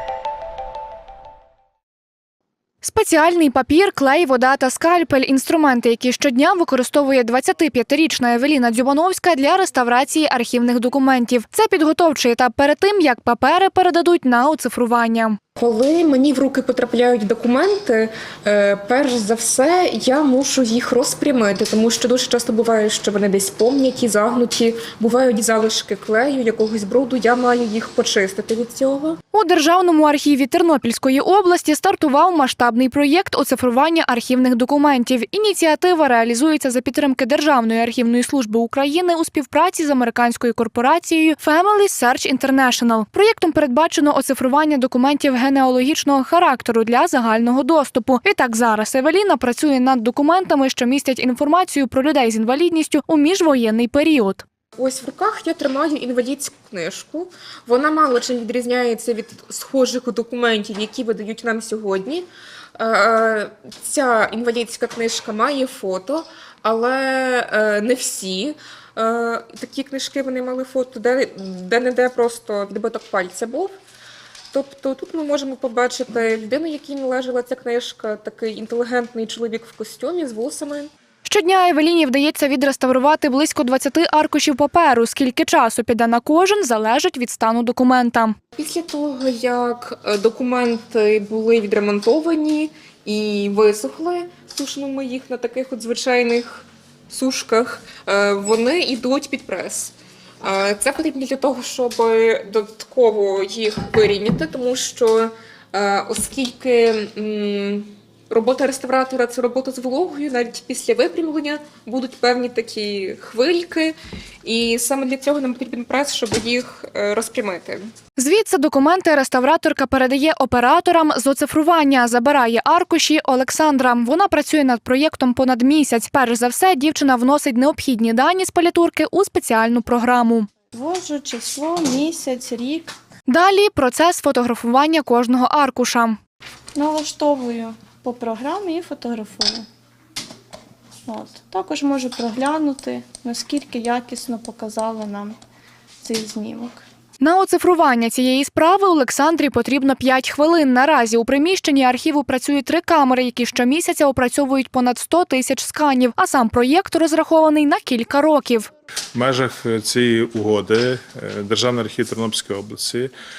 Спеціальний папір, клей, вода та скальпель інструменти, які щодня використовує 25-річна Евеліна Дзюбановська для реставрації архівних документів. Це підготовчий етап перед тим, як папери передадуть на оцифрування. Коли мені в руки потрапляють документи, е, перш за все я мушу їх розпрямити, тому що дуже часто буває, що вони десь пом'яті, загнуті, бувають залишки клею, якогось бруду. Я маю їх почистити від цього. У Державному архіві Тернопільської області стартував масштабний проєкт оцифрування архівних документів. Ініціатива реалізується за підтримки Державної архівної служби України у співпраці з американською корпорацією Family Search International. Проєктом передбачено оцифрування документів генеалогічного характеру для загального доступу. Відтак зараз Евеліна працює над документами, що містять інформацію про людей з інвалідністю у міжвоєнний період. Ось в руках я тримаю інвалідську книжку. Вона мало чим відрізняється від схожих документів, які видають нам сьогодні. Е, Ця інвалідська книжка має фото, але е, не всі. Е, Такі книжки вони мали фото, де, де не де просто відбиток пальця був. Тобто тут ми можемо побачити людину, якій належала ця книжка, такий інтелігентний чоловік в костюмі з вусами. Щодня Евеліні вдається відреставрувати близько 20 аркушів паперу. Скільки часу піде на кожен, залежить від стану документа. Після того, як е, документи були відремонтовані і висохли, сушимо їх на таких от звичайних сушках, е, вони йдуть під прес. Е, Це потрібно для того, щоб додатково їх вирівняти, тому що е, оскільки робота реставратора це робота з вологою, навіть після випрямлення будуть певні такі хвильки, і саме для цього нам потрібен прес, щоб їх е, розпрямити. Звідси документи реставраторка передає операторам з оцифрування. Забирає аркуші Олександра. Вона працює над проєктом понад місяць. Перш за все, дівчина вносить необхідні дані з палітурки у спеціальну програму. Ввожу число, місяць, рік. Далі процес фотографування кожного аркуша. Налаштовую по програмі і фотографую. От. Також можу проглянути, наскільки якісно показали нам цей знімок. На оцифрування цієї справи Олександрі потрібно 5 хвилин. Наразі у приміщенні архіву працюють три камери, які щомісяця опрацьовують понад 100 тисяч сканів. А сам проєкт розрахований на кілька років. В межах е, цієї угоди е, Державний архів Тернопільської області